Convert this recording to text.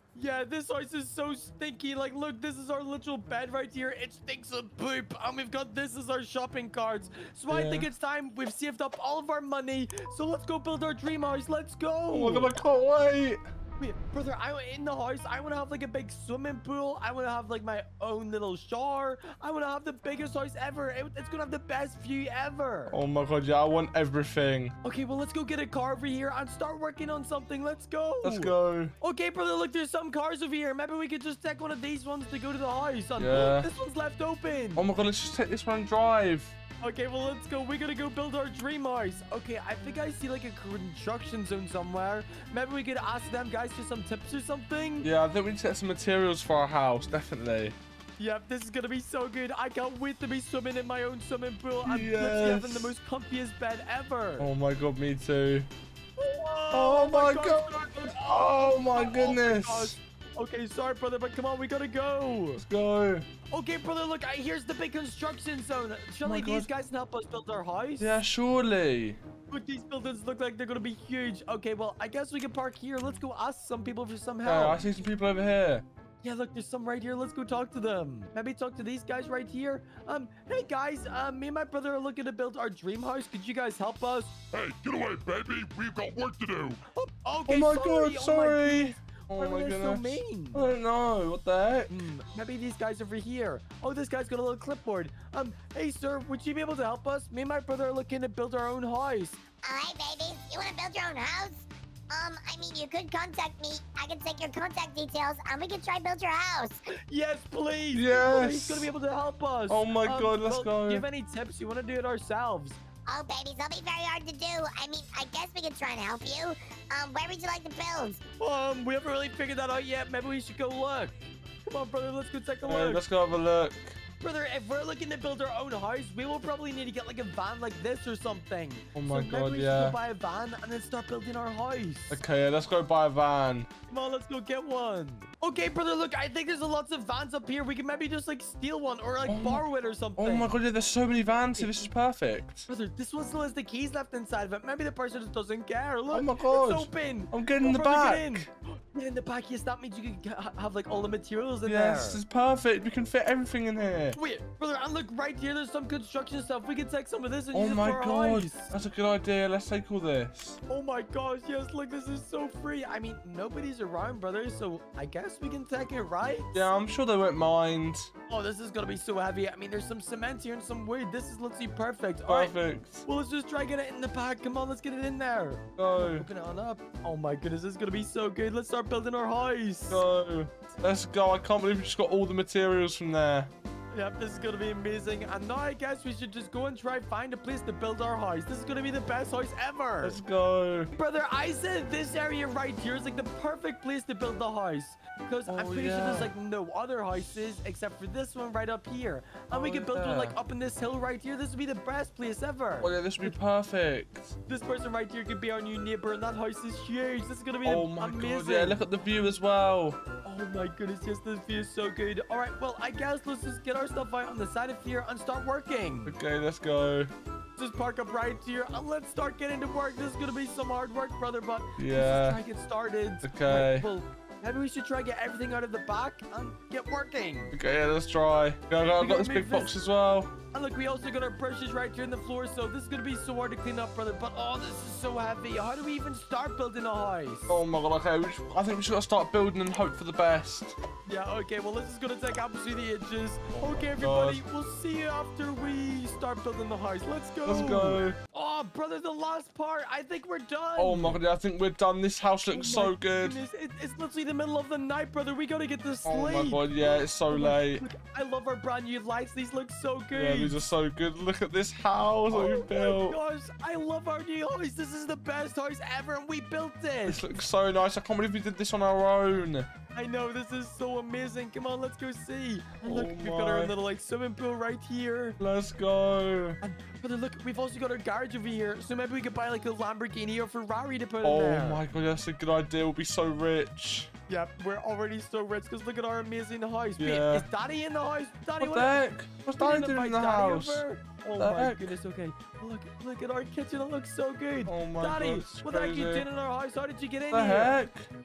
Yeah, this house is so stinky. Like, look, this is our literal bed right here. It stinks of poop. And we've got this as our shopping carts. So I think it's time. We've saved up all of our money. So let's go build our dream house. Let's go. Oh my god, I can't wait. Wait, brother, I want in the house. I want to have like a big swimming pool. I want to have like my own little shower. I want to have the biggest house ever. It- it's gonna have the best view ever. Oh my god, yeah, I want everything. Okay, well let's go get a car over here and start working on something. Let's go. Let's go. Okay, brother, look, there's some cars over here. Maybe we could just take one of these ones to go to the house. Yeah. This one's left open. Oh my god, let's just take this one and drive. Okay, well, let's go. We're gonna go build our dream house. Okay, I think I see like a construction zone somewhere. Maybe we could ask them guys for some tips or something. Yeah, I think we need to get some materials for our house, definitely. Yep, this is gonna be so good. I can't wait to be swimming in my own swimming pool. I'm literally having the most comfiest bed ever. Oh my god, me too. Oh, oh, my gosh, God. brother. Oh my oh gosh. goodness. Okay, sorry, brother, but come on, we gotta go. Let's go. Okay, brother, look, I, here's the big construction zone. Surely my these guys can help us build our house? Yeah, surely. Look, these buildings look like they're gonna be huge. Okay, well, I guess we can park here. Let's go ask some people for some help. Yeah, I see some people over here. Yeah, look, there's some right here. Let's go talk to them. Maybe talk to these guys right here. Um, hey guys, um, me and my brother are looking to build our dream house. Could you guys help us? Hey, get away, baby. We've got work to do. Oh, okay, Oh my sorry. god, sorry. goodness. Oh Why my are they so goodness. mean? I don't know. What the heck? Hmm, maybe these guys over here. Oh, this guy's got a little clipboard. Um, hey sir, would you be able to help us? Me and my brother are looking to build our own house. All right, baby. You want to build your own house? Um, I mean, you could contact me. I can take your contact details, and we can try build your house. Yes, please. Yes. He's gonna be able to help us. Oh my God, let's well, go. Do you have any tips? You want to do it ourselves? Oh, babies, that'll be very hard to do. I mean, I guess we could try and help you. Um, where would you like to build? Um, we haven't really figured that out yet. Maybe we should go look. Come on, brother. Let's go take a Hey, look. let's go have a look. Brother, if we're looking to build our own house, we will probably need to get like a van like this or something. Oh my so God, maybe we should go buy a van and then start building our house. Okay, let's go buy a van. Come on, let's go get one. Okay, brother, look, I think there's a lots of vans up here. We can maybe just like steal one or like Oh my- borrow it or something. Oh my god, yeah, there's so many vans here. This is perfect. Brother, this one still has the keys left inside of it. Maybe the person just doesn't care. Look, Oh my God. it's open. I'm getting in Go, the brother, back. Get in. The back. Yes, that means you can have like all the materials in Yes, this there. is perfect. We can fit everything in here. Wait, brother, and look right here. There's some construction stuff. We can take some of this and Oh use my it for our god, that's a good idea. Let's take all this. Oh my gosh, yes, look, this is so free. I mean, nobody's around, brother, so I guess we can take it, right? Yeah, I'm sure they won't mind. Oh, this is gonna be so heavy. I mean, there's some cement here and some wood. This is literally perfect. Right, Perfect. well, let's just try get it in the pack. Come on, let's get it in there. Go, Open it on up. Oh my goodness, this is gonna be so good. Let's start building our house. go. Let's go. I can't believe we just got all the materials from there. Yep, this is gonna be amazing. And now I guess we should just go and try find a place to build our house. This is gonna be the best house ever. Let's go. Brother, I said this area right here is like the perfect place to build the house. Because I'm Oh, pretty sure there's like no other houses except for this one right up here. And we Oh, could build one like up in this hill right here. This would be the best place ever. Oh yeah, this would be perfect. This person right here could be our new neighbor and that house is huge. This is gonna be Oh my amazing. god, yeah, look at the view as well. Oh my goodness, yes, this view is so good. All right, well, I guess let's just get our stuff out on the side of here and start working. Okay, let's go. Just park up right here and let's start getting to work. This is gonna be some hard work, brother, but let's just try to get started. Okay. Right, well, maybe we should try get everything out of the back and get working. Okay, yeah, let's try. Yeah, I got, I got this big move box as well. And look, we also got our brushes right here on the floor, so this is gonna be so hard to clean up, brother. But oh, this is so heavy. How do we even start building a house? Oh my god, okay, we just, I think we should start building and hope for the best. Yeah, okay, well, this is gonna take absolutely ages. Oh okay, everybody, we'll see you after we start building the house. Let's go. Let's go. Oh, brother, the last part. I think we're done. Oh my god, I think we're done. This house Oh looks my so good. It, it's literally the middle of the night, brother. We gotta get to sleep. Oh my god, yeah, it's so Oh late. Look, I love our brand new lights. These look so good. Yeah, these are so good. Look at this house Oh we my built. gosh, I love our new house. This is the best house ever, and we built it. This looks so nice. I can't believe we did this on our own. I know, this is so amazing. Come on, let's go see. And look, Oh we've got our little like swimming pool right here. Let's go. And brother, look, we've also got our garage over here. So maybe we could buy like a Lamborghini or Ferrari to put in oh there. Oh my god, that's a good idea. We'll be so rich. Yep, we're already so rich because look at our amazing house. Wait, Yeah. is Daddy in the house? Daddy, What the heck? What's Daddy doing in the Daddy house? over. Oh The my heck? goodness, okay. Look, look at our kitchen. It looks so good. Oh my Daddy, god, it's what the heck are you crazy. doing in our house? How did you get in The here? heck?